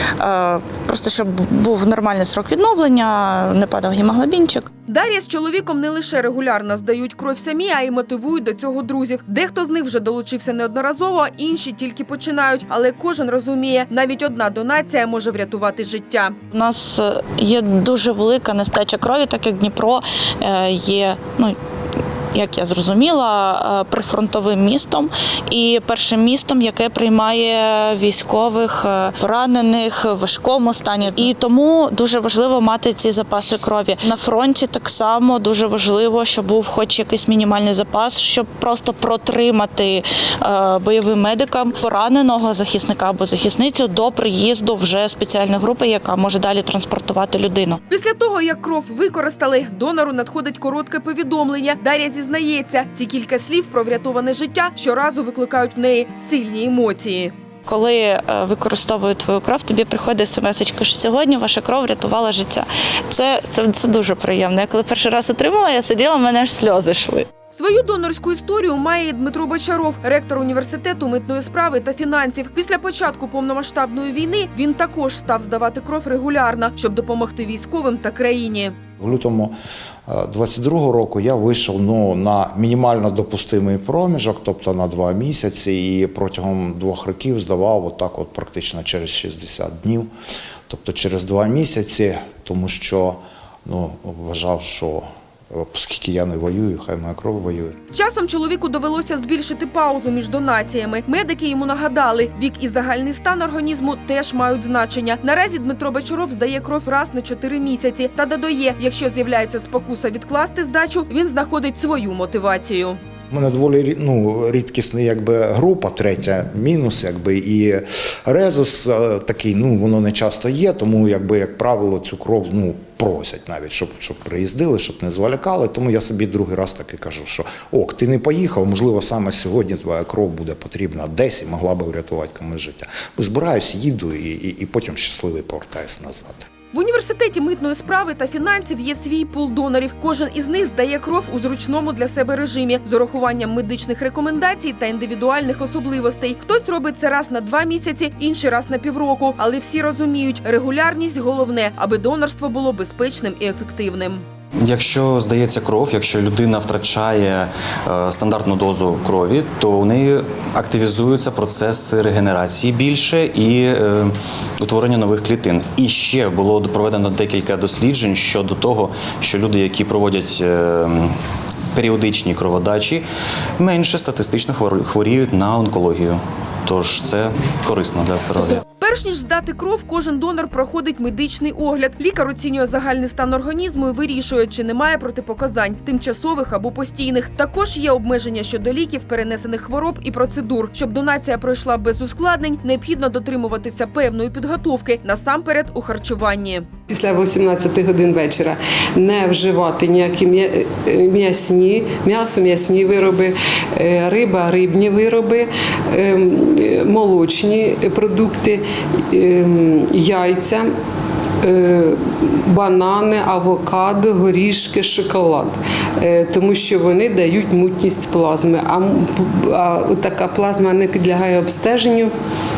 Е, Просто щоб був нормальний срок відновлення, не падав гемоглобінчик. Дар'я з чоловіком не лише регулярно здають кров самі, а й мотивують до цього друзів. Дехто з них вже долучився неодноразово, інші тільки починають. Але кожен розуміє, навіть одна донація може врятувати життя. У нас е, є дуже велика нестача крові, так як Дніпро е, є. Ну, як я зрозуміла, е, прифронтовим містом і першим містом, яке приймає військових е, поранених в важкому стані. І тому дуже важливо мати ці запаси крові. На фронті так само дуже важливо, щоб був хоч якийсь мінімальний запас, щоб просто протримати е, бойовим медикам пораненого захисника або захисницю до приїзду вже спеціальної групи, яка може далі транспортувати людину. Після того, як кров використали, донору надходить коротке повідомлення. Дар'я зізнається, ці кілька слів про врятоване життя щоразу викликають в неї сильні емоції. Коли е, використовують твою кров, тобі приходить смс, що сьогодні ваша кров врятувала життя. Це, це, це дуже приємно. Я коли перший раз отримала, я сиділа, в мене аж сльози йшли. Свою донорську історію має і Дмитро Бочаров, ректор університету митної справи та фінансів. Після початку повномасштабної війни він також став здавати кров регулярно, щоб допомогти військовим та країні. В лютому 22-го року я вийшов ну, на мінімально допустимий проміжок, тобто на два місяці, і протягом двох років здавав отак, от практично через 60 днів, тобто через два місяці, тому що ну, вважав, що е, оскільки я не воюю, хай моя кров воює. З часом чоловіку довелося збільшити паузу між донаціями. Медики йому нагадали, вік і загальний стан організму теж мають значення. Наразі Дмитро Бочаров здає кров раз на 4 місяці та додає, якщо з'являється спокуса відкласти здачу, він знаходить свою мотивацію. У мене доволі ну, рідкісна якби, група, третя мінус, якби, і резус е, такий, ну, воно не часто є, тому, якби, як правило, цю кров ну, просять навіть, щоб, щоб приїздили, щоб не зволікали. Тому я собі другий раз таки кажу, що ок, ти не поїхав, можливо, саме сьогодні твоя кров буде потрібна десь і могла би врятувати комусь життя. Збираюсь, їду і, і, і потім щасливий повертаюся назад. В університеті митної справи та фінансів є свій пул донорів. Кожен із них здає кров у зручному для себе режимі з урахуванням медичних рекомендацій та індивідуальних особливостей. Хтось робить це раз на два місяці, інший раз на півроку. Але всі розуміють, регулярність головне, аби донорство було безпечним і ефективним. Якщо здається кров, якщо людина втрачає е, стандартну дозу крові, то у неї активізуються процеси регенерації більше і е, утворення нових клітин. І ще було проведено декілька досліджень щодо того, що люди, які проводять е, періодичні кроводачі, менше статистично хвор- хворіють на онкологію. Тож це корисно для здоров'я. Перш ніж здати кров, кожен донор проходить медичний огляд. Лікар оцінює загальний стан організму і вирішує, чи немає протипоказань, тимчасових або постійних. Також є обмеження щодо ліків, перенесених хвороб і процедур. Щоб донація пройшла без ускладнень, необхідно дотримуватися певної підготовки насамперед у харчуванні. Після 18 годин вечора не вживати ніякі м'ясні, м'ясо, м'ясні вироби, е, риба, рибні вироби, ем, молочні продукти, ем, яйця. е, Банани, авокадо, горішки, шоколад, Е, тому що вони дають мутність плазми. А така плазма не підлягає обстеженню